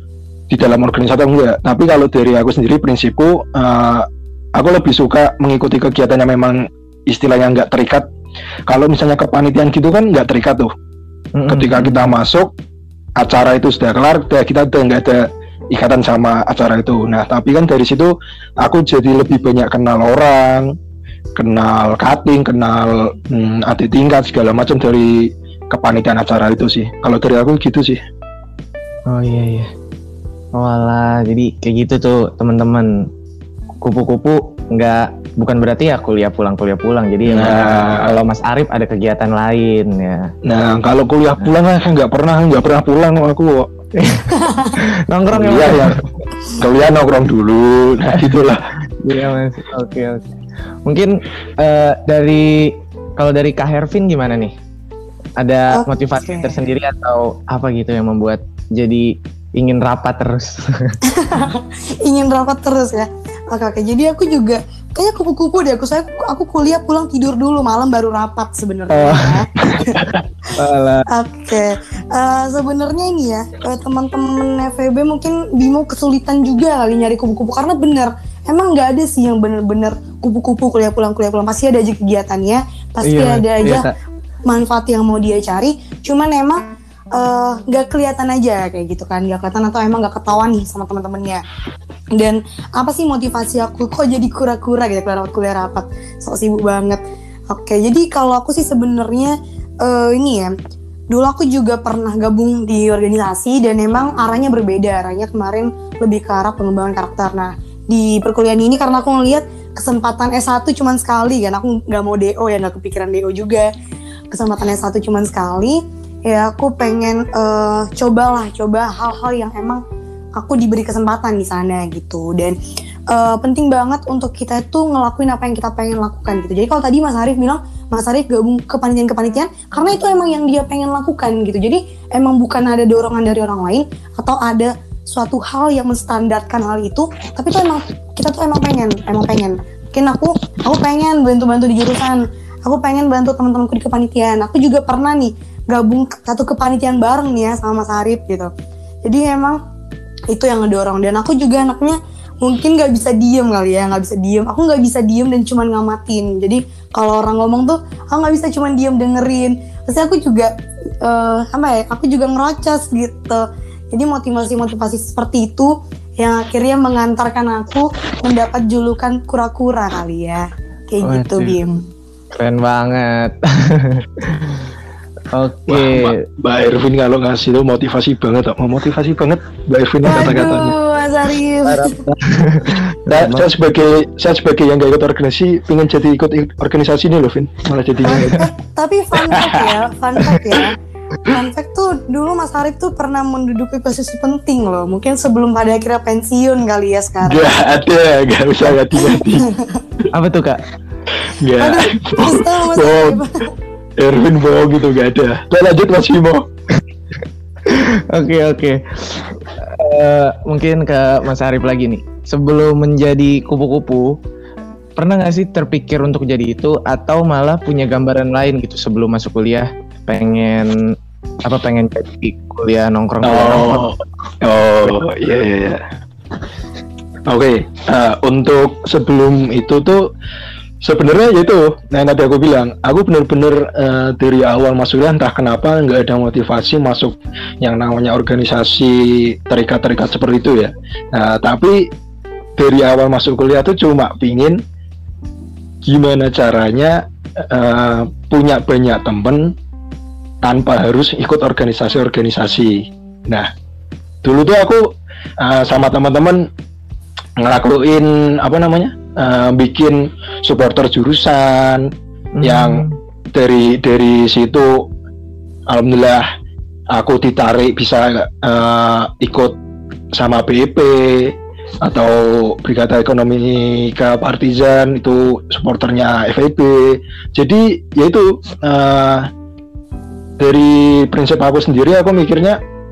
di dalam organisasi enggak. Tapi kalau dari aku sendiri prinsipku eh, aku lebih suka mengikuti kegiatan yang memang istilahnya nggak terikat. Kalau misalnya kepanitiaan gitu kan nggak terikat tuh. Mm-mm. ketika kita masuk acara itu sudah kelar kita udah nggak ada ikatan sama acara itu nah tapi kan dari situ aku jadi lebih banyak kenal orang kenal cutting kenal hmm, adik tingkat segala macam dari kepanitiaan acara itu sih kalau dari aku gitu sih Oh iya iya. Walah, jadi kayak gitu tuh teman-teman. Kupu-kupu nggak bukan berarti ya kuliah pulang kuliah pulang. Jadi emang Nah. kalau Mas Arif ada kegiatan lain ya. nah kalau kuliah pulang kan nggak pernah nggak pernah pulang aku Nongkrong ya kuliah Mas? ya kuliah nongkrong dulu nah gitulah Iya Mas. Oke oke. Mungkin eh, dari kalau dari Kak Hervin gimana nih? Ada Oke. motivasi tersendiri atau apa gitu yang membuat jadi ingin rapat terus? ingin rapat terus ya oke oke jadi aku juga kayaknya kupu-kupu deh aku saya aku kuliah pulang tidur dulu malam baru rapat sebenarnya Oh. ya. Walah. oke Eh, sebenarnya ini ya eh, teman-teman FEB mungkin Bimo kesulitan juga kali nyari kupu-kupu karena bener emang nggak ada sih yang bener-bener kupu-kupu kuliah pulang kuliah pulang pasti ada aja kegiatannya pasti Iya, ada aja iya, manfaat yang mau dia cari cuman emang eh, nggak kelihatan aja kayak gitu kan nggak kelihatan atau emang nggak ketahuan nih sama teman-temannya dan apa sih motivasi aku? Kok jadi kura-kura gitu rapat kuliah rapat. Sok sibuk banget. Oke jadi kalau aku sih sebenarnya eh, ini ya dulu aku juga pernah gabung di organisasi dan emang arahnya berbeda. Arahnya kemarin lebih ke arah pengembangan karakter. Nah di perkuliahan ini karena aku ngelihat kesempatan S1 cuman sekali kan aku nggak mau DO ya nggak kepikiran DO juga. Kesempatan S1 cuman sekali ya aku pengen eh, cobalah coba hal-hal yang emang aku diberi kesempatan di sana gitu. Dan eh, penting banget untuk kita itu ngelakuin apa yang kita pengen lakukan gitu. Jadi kalau tadi Mas Arif bilang Mas Arif gabung ke panitian-kepanitian karena itu emang yang dia pengen lakukan gitu. Jadi emang bukan ada dorongan dari orang lain atau ada suatu hal yang menstandarkan hal itu tapi itu emang kita tuh emang pengen emang pengen. Mungkin aku aku pengen bantu-bantu di jurusan. Aku pengen bantu teman-temanku di kepanitiaan. Aku juga pernah nih gabung satu kepanitiaan bareng nih ya sama Mas Arif gitu. Jadi emang itu yang ngedorong. Dan aku juga anaknya mungkin nggak bisa diem kali ya nggak bisa diem. Aku nggak bisa diem dan cuman ngamatin. Jadi kalau orang ngomong tuh aku nggak bisa cuman diem dengerin. Pasti aku juga uh, apa ya aku juga ngerocos gitu. Jadi motivasi-motivasi seperti itu yang akhirnya mengantarkan aku mendapat julukan kura-kura kali ya. Kayak Waduh. gitu Bim. Keren banget. Oke. Wah, Mbak, Mbak Ervin kalau ngasih itu motivasi banget, mau motivasi banget Mbak Ervin kata-katanya. Mas Arif Nah, saya sebagai saya sebagai yang gak ikut organisasi, pengen jadi ikut organisasi nih loh, Vin. Malah jadi Eh, tapi fun fact ya, fun fact ya. Fun fact tuh dulu Mas Arif tuh pernah menduduki posisi penting loh. Mungkin sebelum pada akhirnya pensiun kali ya sekarang. Gak ada, gak usah ganti-ganti. Apa tuh kak? Gak. Aduh, Bohong. Ervin bohong gitu, gak ada. Nah, lanjut Mas Bimo. Oke oke. Eh, mungkin ke Mas Arif lagi nih. Sebelum menjadi kupu-kupu, pernah nggak sih terpikir untuk jadi itu atau malah punya gambaran lain gitu sebelum masuk kuliah? Pengen apa pengen jadi kuliah nongkrong kuliah nongkrong? Oh, oh, iya iya. iya. Oke, eh, untuk sebelum itu tuh sebenarnya ya itu, nah yang tadi aku bilang, aku bener-bener eh, dari awal masuk kuliah entah kenapa nggak ada motivasi masuk yang namanya organisasi terikat-terikat seperti itu ya. Nah, tapi dari awal masuk kuliah tuh cuma pingin gimana caranya eh, punya banyak temen tanpa harus ikut organisasi-organisasi. Nah, dulu tuh aku eh, sama teman-teman ngelakuin apa namanya eh, bikin supporter jurusan Hmm. yang dari dari situ alhamdulillah aku ditarik bisa eh, ikut sama BIP atau Brigada Ekonomi ke Partizan itu supporternya FEB jadi ya itu eh, dari prinsip aku sendiri aku mikirnya